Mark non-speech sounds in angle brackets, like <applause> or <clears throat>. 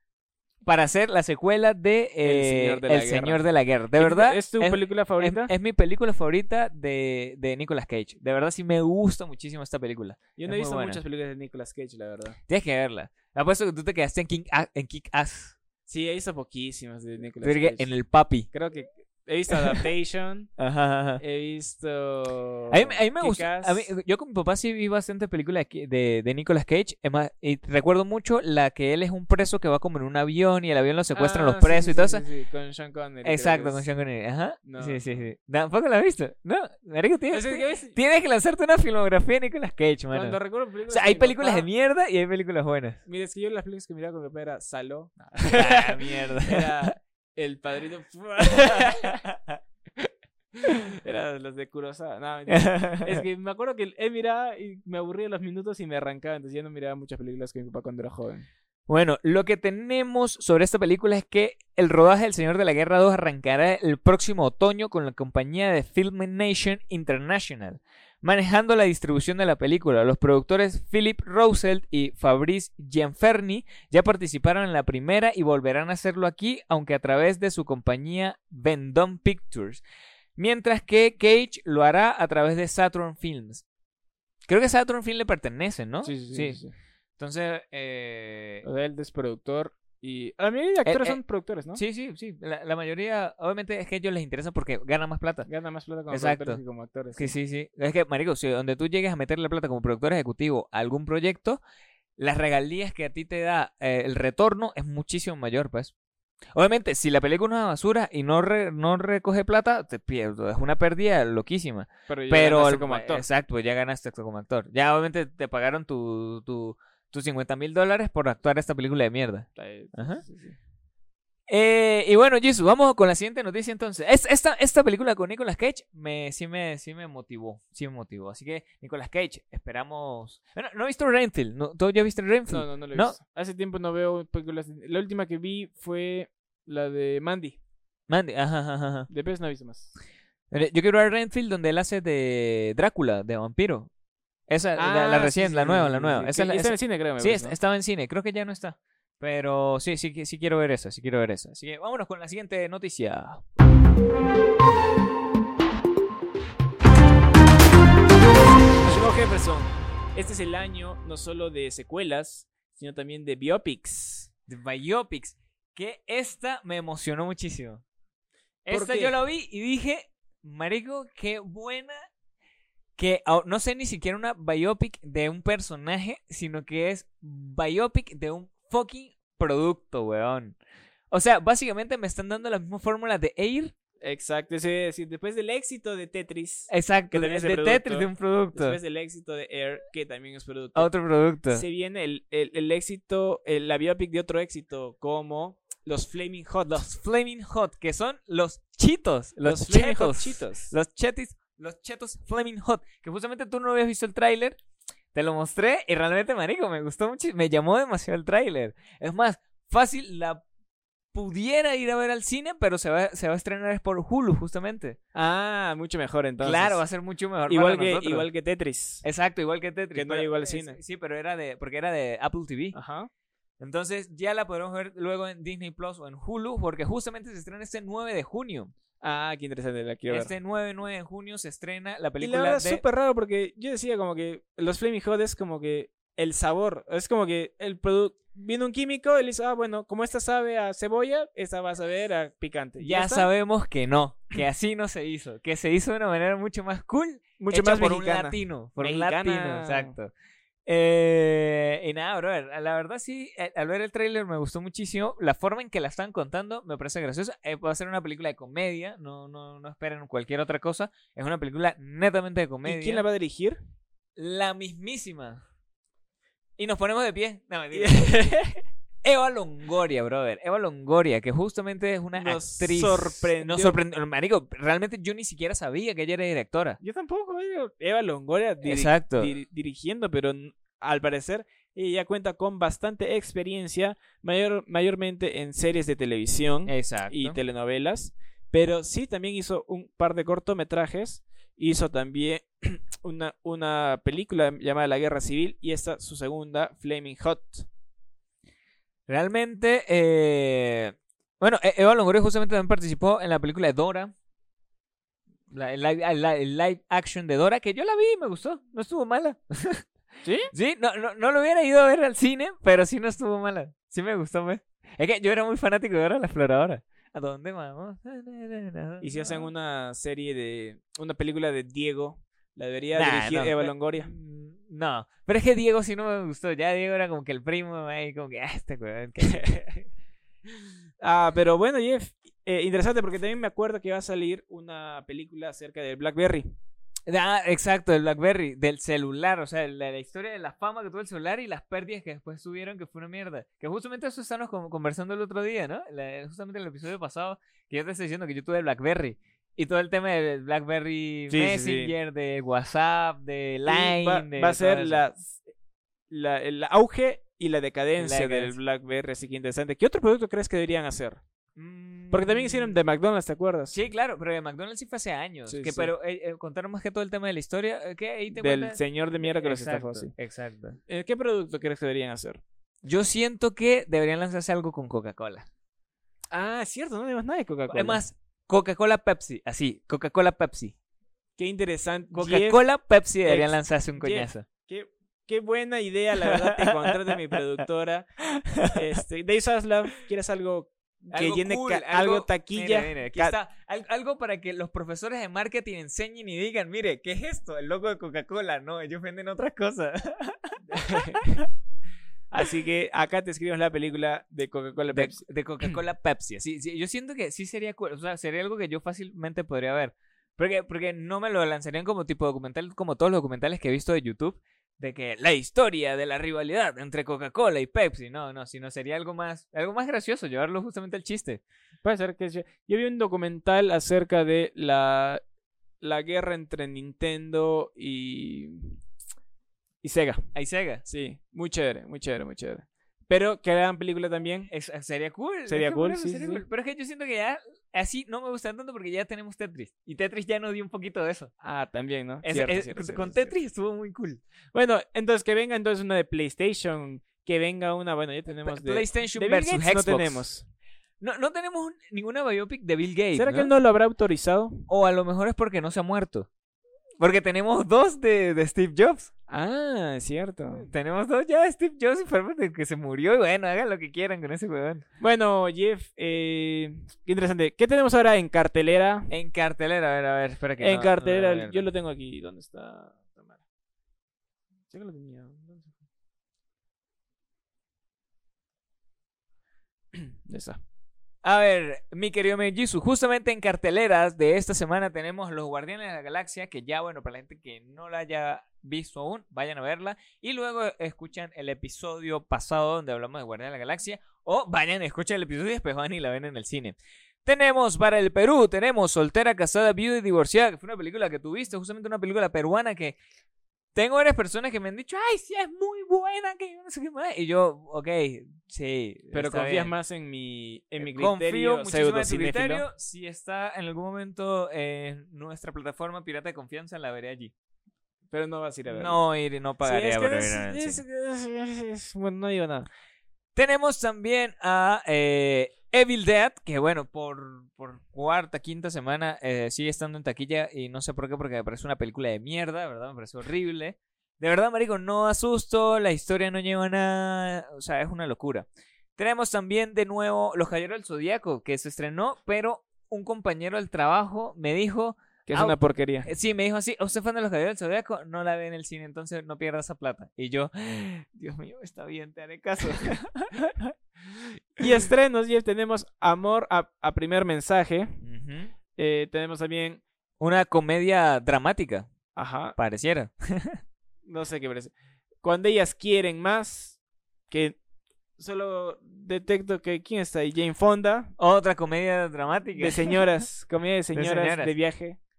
Para hacer la secuela de eh, Señor de la El Guerra. Señor de la Guerra. De ¿Es- verdad, ¿Es tu película favorita? es, es mi película favorita de, de Nicolas Cage. De verdad, sí me gusta muchísimo esta película. Yo no he visto buena. muchas películas de Nicolas Cage, la verdad. Tienes que verla. Apuesto que tú te quedaste en, King, en Kick Ass. Sí, he visto poquísimas de Nicolas Cage. en el papi. Creo que he visto Adaptation, <laughs> Ajá, ajá. he visto... A mí, a mí me gusta. Kick-Ass. a mí- yo con mi papá sí vi bastante películas de, de, Nicolas Cage. Es más, y recuerdo mucho la que él es un preso que va como en un avión y el avión lo secuestran Ah, los presos sí, y todo sí, eso. sí, sí, con Sean Connery. Exacto, con. Sean Connery. Ajá. No, sí, sí, sí. ¿Tampoco la has visto? No, marico, tienes, Es tienes que lanzarte una filmografía de Nicolas Cage, mano. Cuando recuerdo O sea, hay películas de mierda y hay películas buenas. Mira, es que yo las películas que miraba con mi papá era Saló, <laughs> ah, mierda. era El Padrino... <laughs> <laughs> era los de Kurosawa. No, es <laughs> que me acuerdo que él miraba y me aburría los minutos y me arrancaba, entonces yo no miraba muchas películas con mi papá cuando era joven. Bueno, lo que tenemos sobre esta película es que el rodaje del Señor de la Guerra 2 arrancará el próximo otoño con la compañía de Filmation International, manejando la distribución de la película. Los productores Philip Roosevelt y Fabrice Gianferni ya participaron en la primera y volverán a hacerlo aquí, aunque a través de su compañía Vendôme Pictures, mientras que Cage lo hará a través de Saturn Films. Creo que Saturn Film le pertenece, ¿no? Sí, sí, sí. Entonces, eh, O sea, él es productor y... La mayoría de actores eh, son productores, ¿no? sí, sí, sí. La, la mayoría, obviamente, es que a ellos les interesa porque ganan más plata. Gana más plata como Exacto. productores que como actores. Sí, sí, sí. Es que, marico, si donde tú llegues a meterle plata como productor ejecutivo a algún proyecto, las regalías que a ti te da eh, el retorno es muchísimo mayor, pues. Obviamente, si la película es una basura y no, re- no recoge plata, te pierdo. Es una pérdida loquísima. Pero, ya Pero, ganaste como actor. exacto, pues ya ganaste como actor. Ya, obviamente, te pagaron tu, tu, tus 50 mil dólares por actuar esta película de mierda. Ajá. sí, sí. Eh, y bueno, Jesus, vamos con la siguiente noticia entonces. Es- esta, esta película con Nicolas Cage me, sí, me, sí me motivó. Sí me motivó. Así que, Nicolas Cage, esperamos. Bueno, no he visto Renfield. ¿No? ¿Tú ya viste Renfield? No, no, no lo he ¿No? visto. Hace tiempo no veo películas. La última que vi fue la de Mandy. Mandy, ajá, ajá, ajá. De pez no he visto más. Yo quiero ver Renfield donde él hace de Drácula, de vampiro. Esa, la, la Ah, recién, sí, la nueva, la nueva. Esa la- está en esa- el cine, creo. me sí, parece, ¿no? estaba en cine. Creo que ya no está. Pero sí, sí, sí quiero ver esa. Sí quiero ver esa. Así que vámonos con la siguiente noticia. Llegó Jefferson. Este es el año no solo de secuelas, sino también de biopics. de Biopics, que esta me emocionó muchísimo. ¿Por Esta qué? yo la vi y dije, marico, qué buena. Que no sé ni siquiera una biopic de un personaje, sino que es biopic de un fucking producto, weón. O sea, básicamente me están dando la misma fórmula de Air. Exacto, es decir, después del éxito de Tetris, Exacto, Que de, también es de de producto. Tetris de un producto. después del éxito de Air, que también es producto, a Otro producto. se viene el, el, el éxito, el- la biopic de otro éxito, como los Flaming Hot. Los Flaming Hot, que son los chitos. Los, Los Flaming Hot. Cheetos. Los chetis, los chetos Flaming Hot, que justamente tú no habías visto el tráiler, te lo mostré y realmente, marico, me gustó mucho, me llamó demasiado el tráiler. Es más, fácil, la pudiera ir a ver al cine, pero se va, se va a estrenar es por Hulu, justamente. Ah, mucho mejor entonces. claro, va a ser mucho mejor igual para que, nosotros. igual que Tetris. Exacto, igual que Tetris. Que no llegó al es- cine. Sí, pero era de, porque era de Apple TV. Ajá. Entonces ya la podremos ver luego en Disney Plus o en Hulu, porque justamente se estrena este 9 de junio. Ah, qué interesante, la quiero ver. Este 9, 9 de junio se estrena la Y película la verdad es súper raro porque yo decía como que los Flaming Hot es como que el sabor, es como que el producto, viene un químico y le dice, ah, bueno, como esta sabe a cebolla, esta va a saber a picante. Y Ya sabemos que no, que así no se hizo, que se hizo de una manera mucho más cool, mucho hecha más por mexicana. un latino, por Mexicana. un latino, exacto. Eh, y nada, brother, la verdad sí, eh, al ver el tráiler me gustó muchísimo, la forma en que la están contando me parece graciosa, eh, va a ser una película de comedia, no, no, no esperen cualquier otra cosa, es una película netamente de comedia. ¿Y quién la va a dirigir? La mismísima. Y nos ponemos de pie. No, mentira. <laughs> Eva Longoria, brother. Eva Longoria, que justamente es una Nos actriz. sorprendió. Nos sorprendió. Marico, realmente yo ni siquiera sabía que ella era directora. Yo tampoco, Eva Longoria diri- Exacto. diri- dirigiendo, pero al parecer ella cuenta con bastante experiencia, mayor, mayormente en series de televisión Exacto. y telenovelas, pero sí también hizo un par de cortometrajes, hizo también <clears throat> una, una película llamada La Guerra Civil y esta su segunda, Flaming Hot. Realmente, eh, bueno, E- Eva Longoria justamente también participó en la película de Dora. La- el, live, el live- el live action de Dora, que yo la vi y me gustó. No estuvo mala. <laughs> ¿Sí? Sí, no, no, no lo hubiera ido a ver al cine, pero sí no estuvo mala. Sí me gustó, pues. Es que yo era muy fanático de Dora la exploradora. ¿A dónde vamos? Y si hacen una serie de, una película de Diego, la debería Nah, dirigir no. Eva Longoria. Mm, No, pero es que Diego sí no me gustó. Ya Diego era como que el primo, ahí como que, ah, este weón, <laughs> <laughs> Ah, pero bueno, Jeff, eh, interesante porque también me acuerdo que va a salir una película acerca del BlackBerry. Ah, exacto, el BlackBerry, del celular, o sea, la, la historia de la fama que tuvo el celular y las pérdidas que después tuvieron, que fue una mierda. Que justamente eso estábamos con- conversando el otro día, ¿no? La- justamente en el episodio pasado, que yo te estoy diciendo que yo tuve el BlackBerry. Y todo el tema del BlackBerry Sí, sí, sí. Messenger, de WhatsApp, de Line. Va, de va a ser la, la- el auge y la decadencia La del decadencia. BlackBerry, así que interesante. ¿Qué otro producto crees que deberían hacer? Mm, Porque también hicieron de McDonald's, ¿te acuerdas? Sí, claro, pero de McDonald's sí fue hace años. Sí, que, sí. Pero eh, eh, contaron más que todo el tema de la historia. eh, ¿Qué? Ahí te Del señor de mierda que los exacto, estafó, sí. Exacto. Eh, ¿Qué producto crees que deberían hacer? Yo siento que deberían lanzarse algo con Coca-Cola. Ah, cierto, no tenemos nada de Coca-Cola. Además, Coca-Cola Pepsi, así, Coca-Cola Pepsi. qué interesante. Coca-Cola Pepsi deberían Jeff, lanzarse un Jeff. coñazo. qué qué buena idea, la verdad, te contrate mi productora. <laughs> Este, Dave Zaslav, ¿quieres algo que Algo llene cool, algo, taquilla? Mire, mire, aquí Ca- está. Al- algo para que los profesores de marketing enseñen y digan, mire, ¿qué es esto? El logo de Coca-Cola. No, ellos venden otras cosas. <laughs> Así que acá te escribimos la película de Coca-Cola de, Pepsi. de Coca-Cola Pepsi. Sí, sí, yo siento que sí sería cool, O sea, sería algo que yo fácilmente podría ver. Porque, porque no me lo lanzarían como tipo documental, como todos los documentales que he visto de YouTube, de que la historia de la rivalidad entre Coca-Cola y Pepsi. No, no, sino sería algo más, algo más gracioso, llevarlo justamente al chiste. Puede ser que yo, yo vi un documental acerca de la, la guerra entre Nintendo y, y Sega. Ahí Sega. Sí, muy chévere, muy chévere, muy chévere. Pero que hagan película también. Es- sería cool. Sería es que cool, eso sí, sería sí, cool. sí. Pero es que yo siento que ya así no me gusta tanto porque ya tenemos Tetris. Y Tetris ya nos dio un poquito de eso. Ah, también, ¿no? Es- Cierto, es- cierto, cierto, con cierto. Tetris estuvo muy cool. Bueno, entonces que venga entonces una de PlayStation, que venga una, bueno, ya tenemos de, PlayStation de Bill versus Gates no Xbox. tenemos. No, no tenemos un- ninguna biopic de Bill Gates. ¿Será que él no lo habrá autorizado? O a lo mejor es porque no se ha muerto. Porque tenemos dos de, de Steve Jobs. Ah, es cierto. Tenemos dos ya de Steve Jobs y fue el que se murió. Y bueno, hagan lo que quieran con ese huevón. Bueno, Jeff, eh, qué interesante. ¿Qué tenemos ahora en cartelera? En cartelera, a ver, a ver, espera que En no- cartelera, no, yo lo tengo aquí. ¿Dónde está? Tamara? Sé que lo tenía. ¿Dónde está? <clears throat> A ver, mi querido Mejisu, justamente en carteleras de esta semana tenemos Los Guardianes de la Galaxia, que ya, bueno, para la gente que no la haya visto aún, vayan a verla. Y luego escuchan el episodio pasado donde hablamos de Guardianes de la Galaxia. O vayan, escuchan el episodio y después van y la ven en el cine. Tenemos para el Perú, tenemos Soltera, Casada, Viuda y Divorciada, que fue una película que tuviste, justamente una película peruana que tengo varias personas que me han dicho, ay, sí, es muy buena, que yo no sé qué más. Y yo, ok, sí. Pero confías bien. más en mi, en mi Confío criterio muchísimo en tu criterio. Si está en algún momento en nuestra plataforma Pirata de Confianza, la veré allí. Pero no vas a ir a ver. No iré, no Sí, pagaría es por es- es- Bueno, no digo nada. Tenemos también a eh, Evil Dead, que bueno, por, por cuarta, quinta semana eh, sigue estando en taquilla y no sé por qué, porque me parece una película de mierda, ¿verdad? Me parece horrible. De verdad, marico, no asusto, la historia no lleva nada, o sea, es una locura. Tenemos también de nuevo Los Caballeros del Zodíaco, que se estrenó, pero un compañero del trabajo me dijo, Que es Ah, una porquería. eh, sí, me dijo así, ¿usted es fan de Los Caballeros del Zodíaco? No la ve en el cine, entonces no pierda esa plata. Y yo, Dios mío, está bien, te haré caso. <laughs> <laughs> <laughs> Y estrenos, Jeff, tenemos Amor a, a primer mensaje. Eh, tenemos también, Una comedia dramática, ajá, pareciera. <laughs> no sé qué parece. Cuando ellas quieren más, que solo detecto que, ¿quién está ahí? Jane Fonda, Otra comedia dramática. de señoras, <laughs> comedia de señoras de, señoras. viaje.